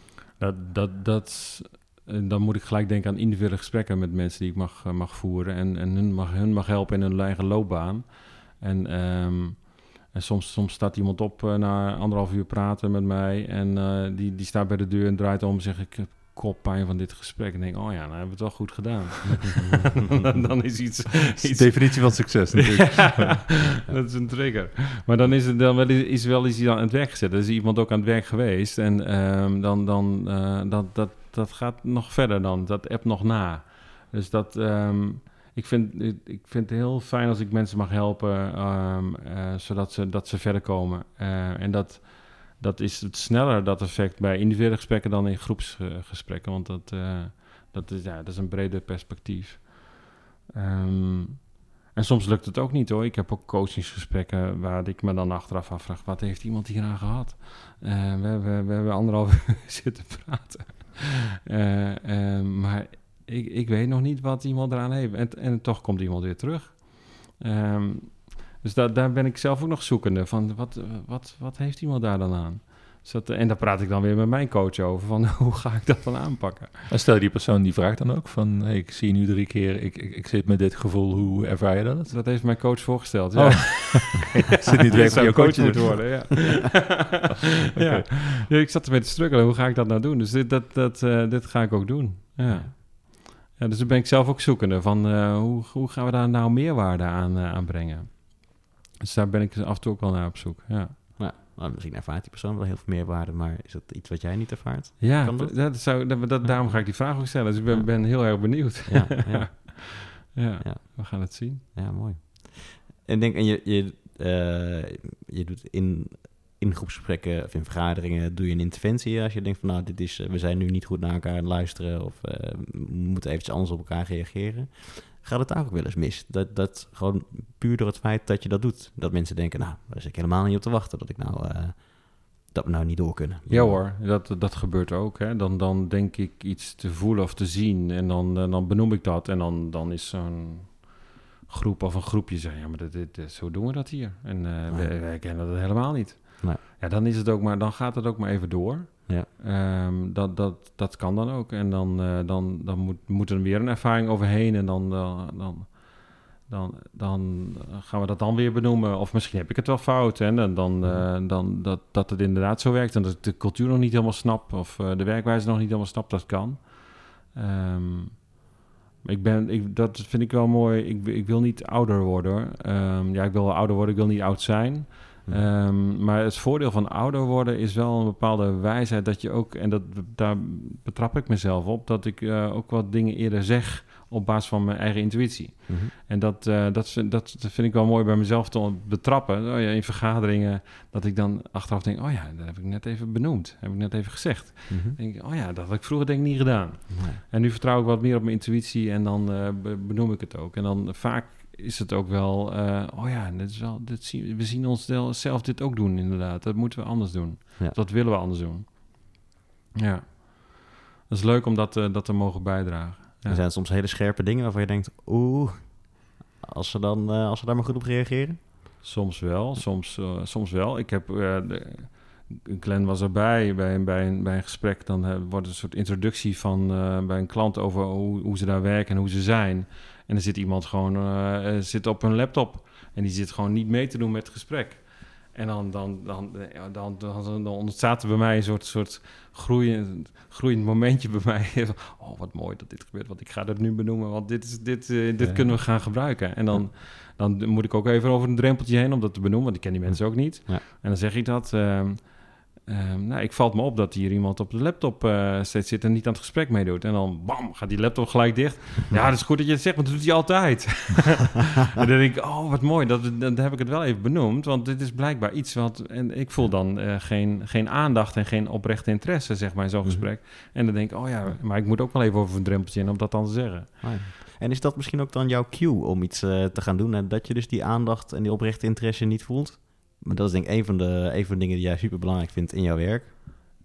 Dat, dat, dat, dan moet ik gelijk denken aan individuele gesprekken met mensen die ik mag, eh, mag voeren. En, en hun, mag, hun mag helpen in hun eigen loopbaan. En, ehm, en soms, soms staat iemand op eh, na anderhalf uur praten met mij. En eh, die, die staat bij de deur en draait om en Ik koppijn van dit gesprek. En denk: Oh ja, nou hebben we het wel goed gedaan. dan is iets. iets definitie van succes natuurlijk. ja, dat is een trigger. Maar dan is het dan wel, is wel iets aan het werk gezet. Er is iemand ook aan het werk geweest. En ehm, dan, dan eh, dat, dat, dat gaat nog verder dan. Dat app nog na. Dus dat, ehm, ik, vind, ik vind het heel fijn als ik mensen mag helpen, eh, zodat ze, dat ze verder komen. Eh, en dat, dat is het sneller, dat effect, bij individuele gesprekken dan in groepsgesprekken. Want dat, eh, dat, is, ja, dat is een breder perspectief. Ehm, en soms lukt het ook niet hoor. Ik heb ook coachingsgesprekken waar ik me dan achteraf afvraag: wat heeft iemand hier aan gehad? Eh, we, hebben, we hebben anderhalf uur zitten praten. Eh, eh, maar ik, ik weet nog niet wat iemand eraan heeft. En, en toch komt iemand weer terug. Ehm, dus da, daar ben ik zelf ook nog zoekende. Van wat, wat, wat heeft iemand daar dan aan? Dus dat, en daar praat ik dan weer met mijn coach over. Van hoe ga ik dat dan aanpakken? En stel je die persoon die vraagt dan ook van, hey, ik zie je nu drie keer, ik, ik, ik zit met dit gevoel, hoe ervaar je dat? Dat heeft mijn coach voorgesteld. Oh. Zit niet zou van je coach moeten worden, ja. ja. ja. Ik zat ermee te struggelen. Hoe ga ik dat nou doen? Dus dit, dat, dat, eh, dit ga ik ook doen. Ja. ja dus dan ben ik zelf ook zoekende van eh, hoe, hoe gaan we daar nou meerwaarde aan, eh, aan brengen? Dus daar ben ik af en toe ook wel naar op zoek. Ja, nou, misschien ervaart die persoon wel heel veel meerwaarde, maar is dat iets wat jij niet ervaart? ja Kan dat? dat zou, dat, dat- daarom ga ik die vraag ook stellen. Dus ik ben, Ja. ben heel erg benieuwd. Ja, ja, ja, we gaan het zien. ja mooi. En denk, en je, je, eh, je doet in, in groepsgesprekken of in vergaderingen, doe je een interventie als je denkt van nou, dit is, eh, we zijn nu niet goed naar elkaar aan het luisteren of eh, we moeten eventjes anders op elkaar reageren. Gaat het daar ook wel eens mis? Dat, dat gewoon puur door het feit dat je dat doet, dat mensen denken, nou, daar zit ik helemaal niet op te wachten dat ik nou, eh, dat we nou niet door kunnen. Ja hoor, dat, dat gebeurt ook. Hè. Dan, dan denk ik iets te voelen of te zien en dan, eh, dan benoem ik dat. En dan, dan is zo'n groep of een groepje zeggen, ja, maar dit, dit, dit- zo doen we dat hier. En Nee. wij, wij kennen dat helemaal niet. Nee. Ja, dan, is het ook maar, dan gaat het ook maar even door. Ja. Ehm, dat, dat, dat kan dan ook. En dan, eh, dan, dan moet, moet er weer een ervaring overheen. En dan, dan, dan, dan, dan gaan we dat dan weer benoemen. Of misschien heb ik het wel fout. En dan, dan, eh, dan dat, dat het inderdaad zo werkt. En dat ik de cultuur nog niet helemaal snap. Of eh, de werkwijze nog niet helemaal snap. Dat kan. Ehm, ik ben, ik, dat vind ik wel mooi. Ik, ik wil niet ouder worden. hoor. Ehm, ja, ik wil wel ouder worden. Ik wil niet oud zijn. Hm. Ehm, maar het voordeel van ouder worden is wel een bepaalde wijsheid dat je ook, en dat, daar betrap ik mezelf op, dat ik eh, ook wat dingen eerder zeg op basis van mijn eigen intuïtie. Mhm. En dat, eh, dat, vind- dat, vind ik wel mooi bij mezelf te betrappen. Oh ja, in vergaderingen, dat ik dan achteraf denk, oh ja, dat heb ik net even benoemd, heb ik net even gezegd. Mhm. Denk ik, oh ja, dat had ik vroeger denk ik niet gedaan. Nee. En nu vertrouw ik wat meer op mijn intuïtie en dan eh, be- benoem ik het ook. En dan vaak is het ook wel, eh, oh ja, dit is wel, dit zien, we zien ons wel zelf dit ook doen inderdaad. Dat moeten we anders doen. Ja. Dat willen we anders doen. Ja. Dat is leuk om dat, eh, dat te mogen bijdragen. Ja. Er zijn soms hele scherpe dingen waarvan je denkt, oeh, als ze, dan, eh, als ze daar maar goed op reageren. Soms wel, soms, soms wel. Ik heb, de, Glenn was erbij bij, een- bij, een, bij een gesprek. Dan wordt een soort introductie van, bij een klant over hoe, hoe ze daar werken en hoe ze zijn. En dan zit iemand gewoon eh, eh, zit op hun laptop en die zit gewoon niet mee te doen met het gesprek. En dan, dan, dan, dan, dan, dan ontstaat er bij mij een soort, soort groeiend, groeiend momentje bij mij. Oh, wat mooi dat dit gebeurt, want ik ga dat nu benoemen, want dit, is, dit, eh, dit Ja. kunnen we gaan gebruiken. En dan, dan moet ik ook even over een drempeltje heen om dat te benoemen, want ik ken die mensen ook niet. Ja. En dan zeg ik dat. ehm, ehm, nou, ik valt me op dat hier iemand op de laptop eh, steeds zit en niet aan het gesprek meedoet. En dan bam, gaat die laptop gelijk dicht. Ja, dat is goed dat je het zegt, maar dat doet hij altijd. en dan denk ik, oh, wat mooi, dat, dan heb ik het wel even benoemd. Want dit is blijkbaar iets wat... En ik voel dan eh, geen, geen aandacht en geen oprechte interesse, zeg maar, in zo'n Mhm. gesprek. En dan denk ik, oh ja, maar ik moet ook wel even over een drempeltje in om dat dan te zeggen. Ah, ja. En is dat misschien ook dan jouw cue om iets eh, te gaan doen en dat je dus die aandacht en die oprechte interesse niet voelt? Maar dat is denk ik een van de, een van de dingen die jij super belangrijk vindt in jouw werk.